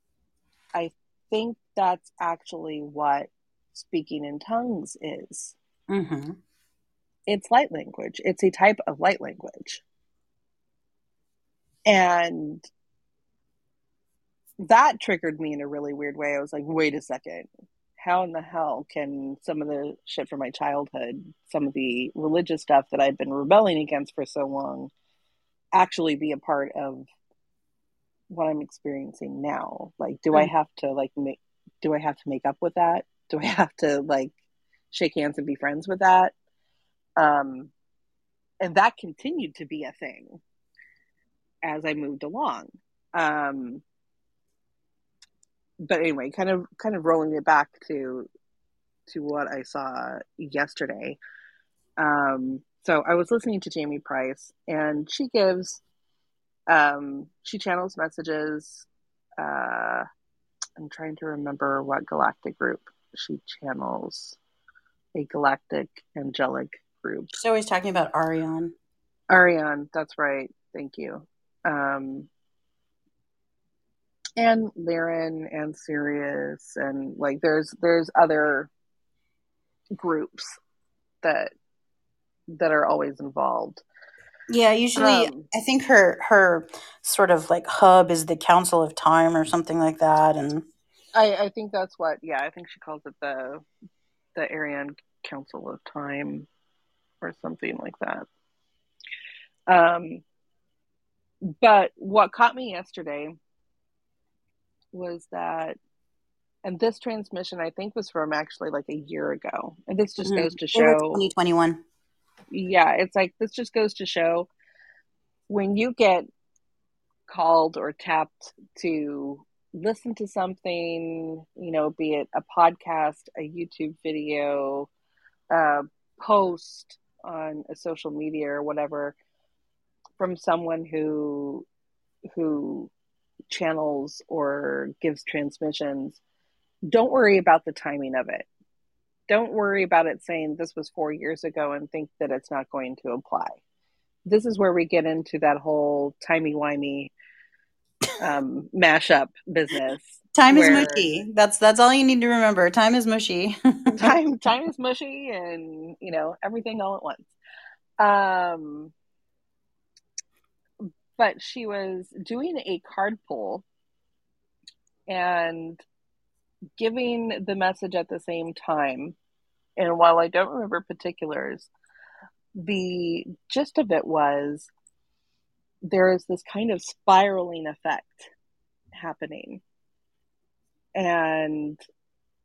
I think that's actually what speaking in tongues is. Mm-hmm. It's light language, it's a type of light language. And that triggered me in a really weird way. I was like, wait a second. How in the hell can some of the shit from my childhood, some of the religious stuff that I've been rebelling against for so long, actually be a part of what I'm experiencing now? Like, do mm. I have to like make? Do I have to make up with that? Do I have to like shake hands and be friends with that? Um, and that continued to be a thing as I moved along. Um, but anyway, kind of kind of rolling it back to to what I saw yesterday. Um, so I was listening to Jamye Price, and she gives um, she channels messages. Uh, I'm trying to remember what galactic group she channels. A galactic angelic group. She's always talking about Arion. Arion, that's right. Thank you um, and Lyran and Sirius and like there's there's other groups that that are always involved. Yeah, usually um, I think her her sort of like hub is the Council of Time or something like that, and I I think that's what yeah I think she calls it the the Arian Council of Time or something like that. Um, but what caught me yesterday was that and this transmission I think was from actually like a year ago. And this just mm-hmm. goes to show 2021. Yeah, it's like this just goes to show when you get called or tapped to listen to something, you know, be it a podcast, a YouTube video, a post on a social media or whatever from someone who who channels or gives transmissions, don't worry about the timing of it. Don't worry about it saying this was 4 years ago and think that it's not going to apply. This is where we get into that whole timey-wimey um, mashup business. Time where, is mushy. That's that's all you need to remember. Time is mushy. time time is mushy, and you know everything all at once. Um, but she was doing a card pull and giving the message at the same time. And while I don't remember particulars, the gist of it was there is this kind of spiraling effect happening. And